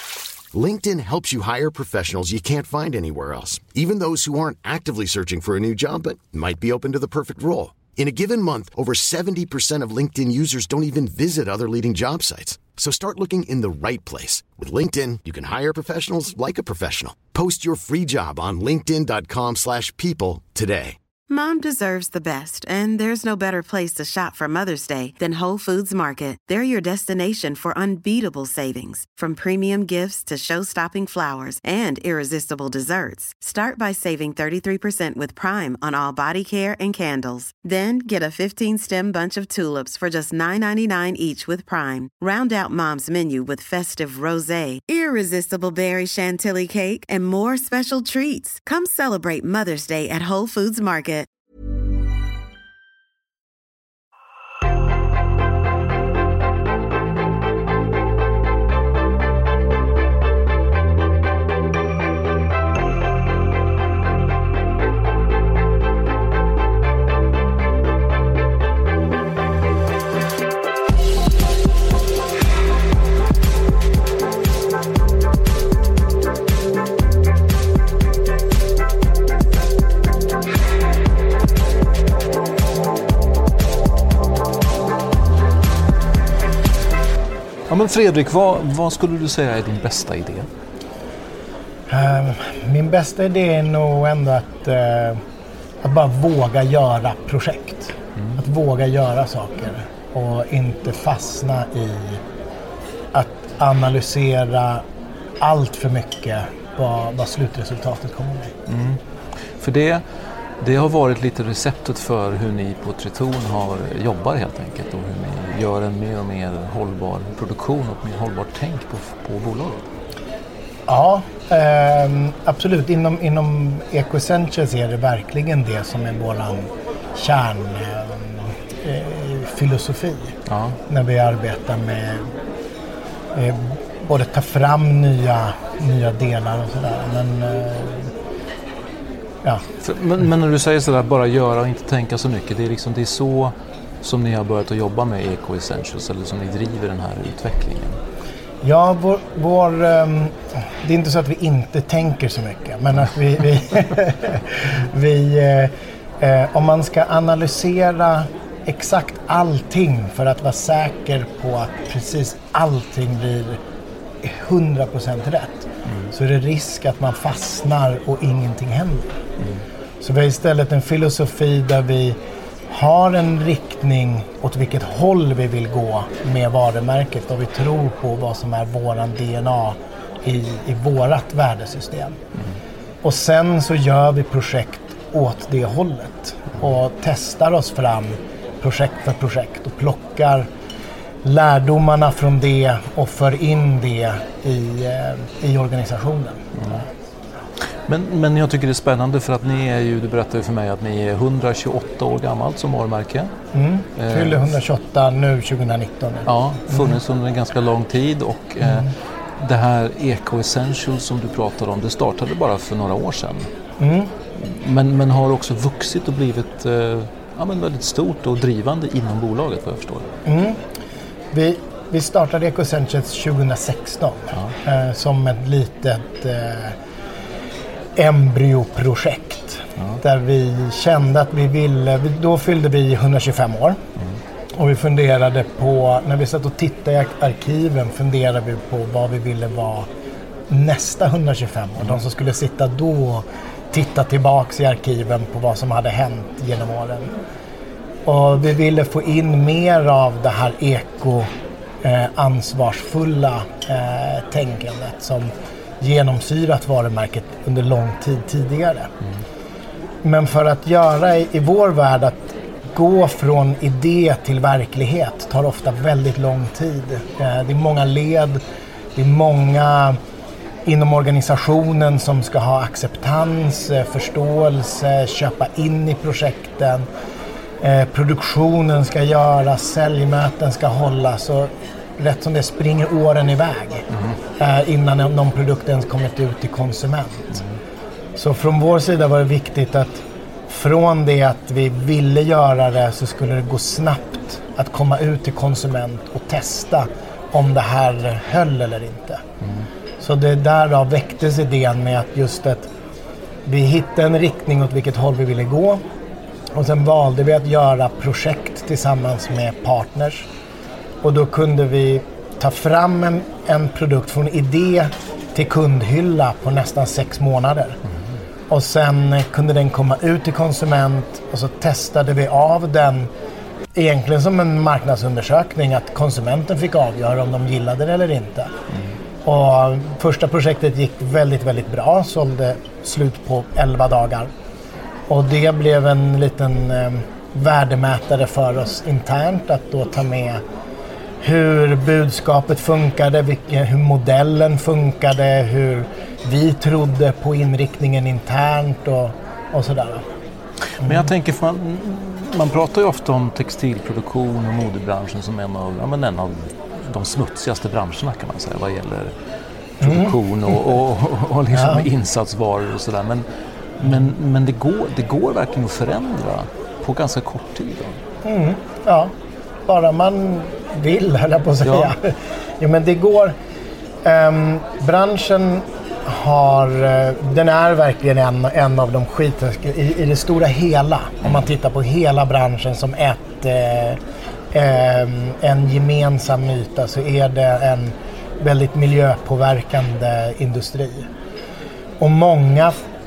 LinkedIn helps you hire professionals you can't find anywhere else, even those who aren't actively searching for a new job but might be open to the perfect role. In a given month, over 70% of LinkedIn users don't even visit other leading job sites. So start looking in the right place. With LinkedIn, you can hire professionals like a professional. Post your free job on linkedin.com slash people today. Mom deserves the best, and there's no better place to shop for Mother's Day than Whole Foods Market. They're your destination for unbeatable savings, from premium gifts to show-stopping flowers and irresistible desserts. Start by saving 33% with Prime on all body care and candles. Then get a 15-stem bunch of tulips for just $9.99 each with Prime. Round out Mom's menu with festive rosé, irresistible berry chantilly cake, and more special treats. Come celebrate Mother's Day at Whole Foods Market. Ja, men Fredrik, vad, vad skulle du säga är din bästa idé? Eh, min bästa idé är nog ändå att, eh, att bara våga göra projekt. Att våga göra saker och inte fastna i att analysera allt för mycket vad, vad slutresultatet kommer bli. För det, det har varit lite receptet för hur ni på Triton har, jobbar helt enkelt och hur ni gör en mer och mer hållbar produktion och mer hållbart tänk på, på bolaget. Ja, ehm, absolut. Inom, inom Eco Essentials är det verkligen det som är våran kärnfilosofi eh, filosofi. Ja. när vi arbetar med eh, både ta fram nya, nya delar och sådär. Men eh, ja, men, men när du säger sådär, bara göra och inte tänka så mycket, det är, liksom, det är så som ni har börjat att jobba med Eco Essentials eller som ni driver den här utvecklingen? ja vår, vår, ehm, det är inte så att vi inte tänker så mycket. Men att vi, vi, vi eh, eh, om man ska analysera exakt allting för att vara säker på att precis allting blir 100% rätt. Så är det risk att man fastnar och ingenting händer. Så vi har istället en filosofi där vi har en riktning åt vilket håll vi vill gå med varumärket och vi tror på vad som är våran DNA i, i vårat värdesystem. Och sen så gör vi projekt åt det hållet och testar oss fram projekt för projekt och plockar lärdomarna från det och för in det i, eh, i organisationen. Men, men jag tycker det är spännande för att ni är ju, du berättade för mig att ni är 128 år gammalt som varumärke. Mm. Eh, Fyller 128 nu 2019. Ja, funnits under en ganska lång tid och eh, det här Eco Essentials som du pratade om, det startade bara för några år sedan. Mm. Men, men har också vuxit och blivit eh, ja, men väldigt stort och drivande inom bolaget vad jag förstår. Vi, vi startade Ecocentials 2016 eh, som ett litet eh, embryoprojekt. Där vi kände att vi ville, vi, då fyllde vi 125 år. Och vi funderade på, när vi satt och tittade i ar- arkiven funderade vi på vad vi ville vara nästa 125 år. De som skulle sitta då och titta tillbaks i arkiven på vad som hade hänt genom åren. Och vi ville få in mer av det här eko eh, eh, tänkandet som genomsyrat varumärket under lång tid tidigare. Men för att göra i, i vår värld att gå från idé till verklighet tar ofta väldigt lång tid. Eh, det är många led, det är många inom organisationen som ska ha acceptans, eh, förståelse, köpa in i projekten. Eh, produktionen ska göras, säljmöten ska hållas och rätt som det springer åren iväg eh, innan någon produkt ens kommit ut till konsument. Så från vår sida var det viktigt att från det att vi ville göra det så skulle det gå snabbt att komma ut till konsument och testa om det här höll eller inte. Mm. Så det därav väcktes idén med att just att vi hittade en riktning åt vilket håll vi ville gå och sen valde vi att göra projekt tillsammans med partners. Och då kunde vi ta fram en, en produkt från idé till kundhylla på nästan sex månader. Mm. Och sen kunde den komma ut till konsument och så testade vi av den egentligen som en marknadsundersökning att konsumenten fick avgöra om de gillade det eller inte. Mm. Och första projektet gick väldigt, väldigt bra, sålde slut på 11 dagar. Och det blev en liten eh, värdemätare för oss internt att då ta med hur budskapet funkade, vilken, hur modellen funkade, hur vi trodde på inriktningen internt och, och sådär. Mm. Men jag tänker, man, man pratar ju ofta om textilproduktion och modebranschen som en av, ja, men en av de smutsigaste branscherna kan man säga vad gäller produktion mm. och, och, och, och liksom ja. insatsvaror och sådär. Men, men, men det, går, det går verkligen att förändra på ganska kort tid. Mm. Ja, bara man vill höll jag på att säga. Ja. jo, men det går. Um, branschen har, uh, den är verkligen en, en av de skit i, i det stora hela. Om man tittar på hela branschen som ett, uh, um, en gemensam yta så är det en väldigt miljöpåverkande industri. Och många